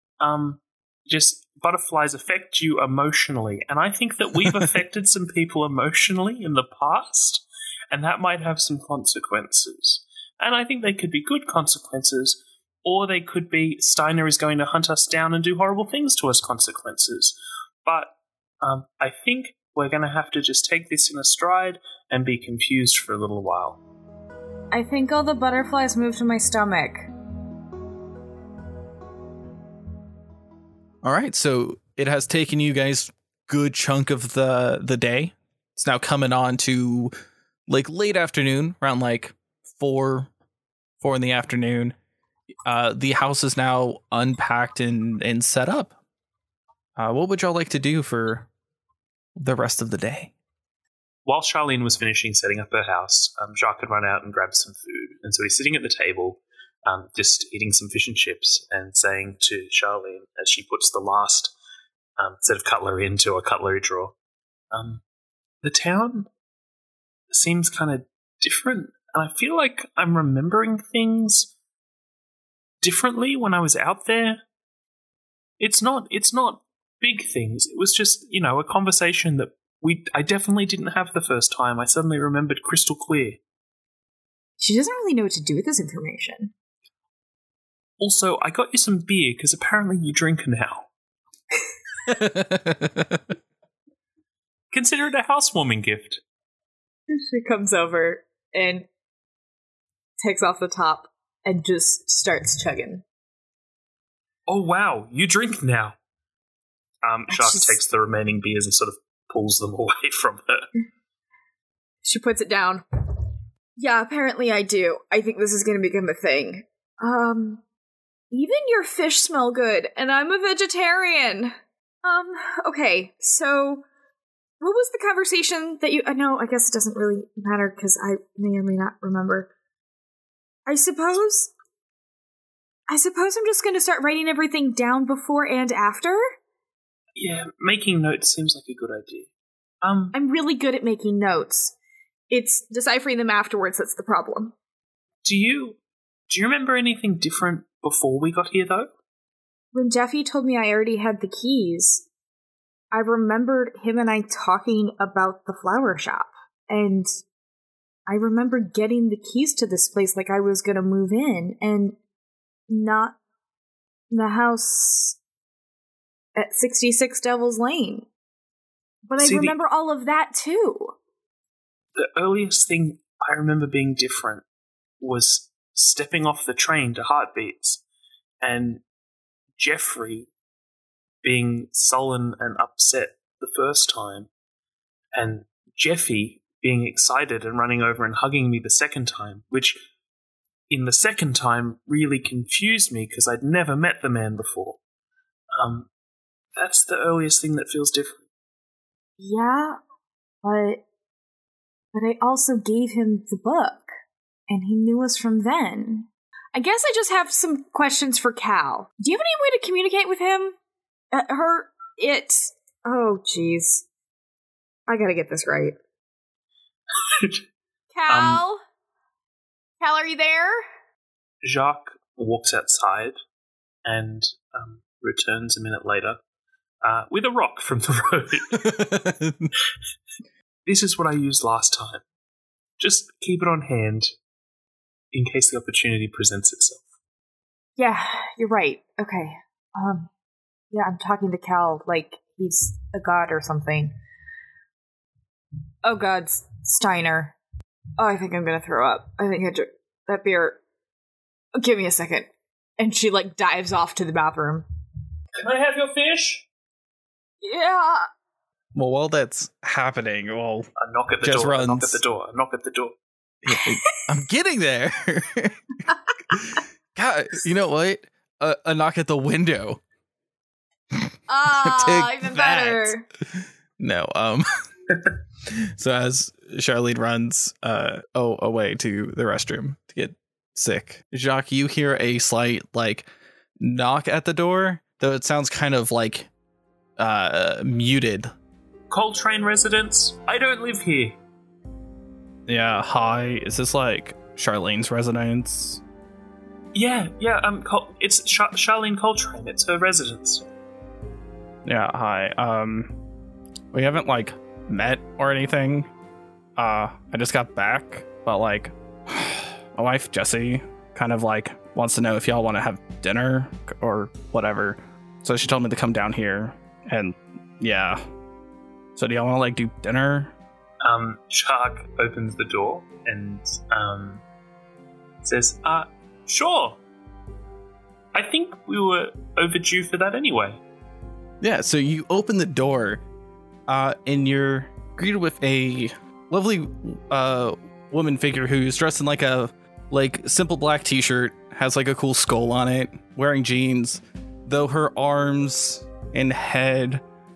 um, just butterflies affect you emotionally. And I think that we've affected some people emotionally in the past, and that might have some consequences. And I think they could be good consequences, or they could be Steiner is going to hunt us down and do horrible things to us consequences. But um, I think we're going to have to just take this in a stride and be confused for a little while. I think all the butterflies moved to my stomach. All right, so it has taken you guys good chunk of the the day. It's now coming on to like late afternoon, around like four four in the afternoon. Uh, the house is now unpacked and and set up. Uh, what would y'all like to do for the rest of the day? While Charlene was finishing setting up her house, um, Jacques had run out and grabbed some food, and so he's sitting at the table, um, just eating some fish and chips, and saying to Charlene as she puts the last um, set of cutlery into a cutlery drawer, um, "The town seems kind of different, and I feel like I'm remembering things differently when I was out there. It's not. It's not." Big things. It was just, you know, a conversation that we I definitely didn't have the first time. I suddenly remembered crystal clear. She doesn't really know what to do with this information. Also, I got you some beer because apparently you drink now. Consider it a housewarming gift. She comes over and takes off the top and just starts chugging. Oh wow, you drink now. Um, Jacques She's- takes the remaining beers and sort of pulls them away from her. She puts it down. Yeah, apparently I do. I think this is going to become a thing. Um, even your fish smell good, and I'm a vegetarian. Um, okay, so what was the conversation that you? Uh, no, I guess it doesn't really matter because I may or may not remember. I suppose. I suppose I'm just going to start writing everything down before and after. Yeah, making notes seems like a good idea. Um, I'm really good at making notes. It's deciphering them afterwards that's the problem. do you do you remember anything different before we got here though? When Jeffy told me I already had the keys, I remembered him and I talking about the flower shop. And I remember getting the keys to this place like I was going to move in and not the house at 66 Devil's Lane. But I See, the- remember all of that too. the earliest thing I remember being different was stepping off the train to Heartbeats and Jeffrey being sullen and upset the first time, and Jeffy being excited and running over and hugging me the second time, which in the second time really confused me because I'd never met the man before. Um, that's the earliest thing that feels different. Yeah, but but I also gave him the book, and he knew us from then. I guess I just have some questions for Cal. Do you have any way to communicate with him? Uh, her, it. Oh, jeez. I gotta get this right. Cal, Cal, are you there? Jacques walks outside and um, returns a minute later uh, with a rock from the road. this is what I used last time. Just keep it on hand in case the opportunity presents itself. Yeah, you're right. Okay. Um, yeah, I'm talking to Cal like he's a god or something. Oh God, Steiner. Oh, I think I'm gonna throw up. I think I dr- that beer. Oh, give me a second. And she like dives off to the bathroom. Can I have your fish? Yeah. well, while that's happening, well, A knock at the Just door. A knock at the door. A knock at the door. I'm getting there. God, you know what? A, a knock at the window. Ah, Take even that. better. No, um. so as Charlene runs, uh, oh, away to the restroom to get sick, Jacques, you hear a slight like knock at the door, though it sounds kind of like uh muted. Coltrane residence? I don't live here. Yeah, hi. Is this like Charlene's residence? Yeah, yeah. Um, Col- it's Char- Charlene Coltrane. It's her residence. Yeah, hi. Um we haven't like met or anything. Uh I just got back, but like my wife Jessie kind of like wants to know if y'all want to have dinner or whatever. So she told me to come down here and yeah. So do y'all want to like do dinner? Um, Jacques opens the door and um, says, "Uh, sure. I think we were overdue for that anyway." Yeah, so you open the door, uh, and you're greeted with a lovely uh, woman figure who's dressed in like a like simple black t-shirt, has like a cool skull on it, wearing jeans, though her arms and head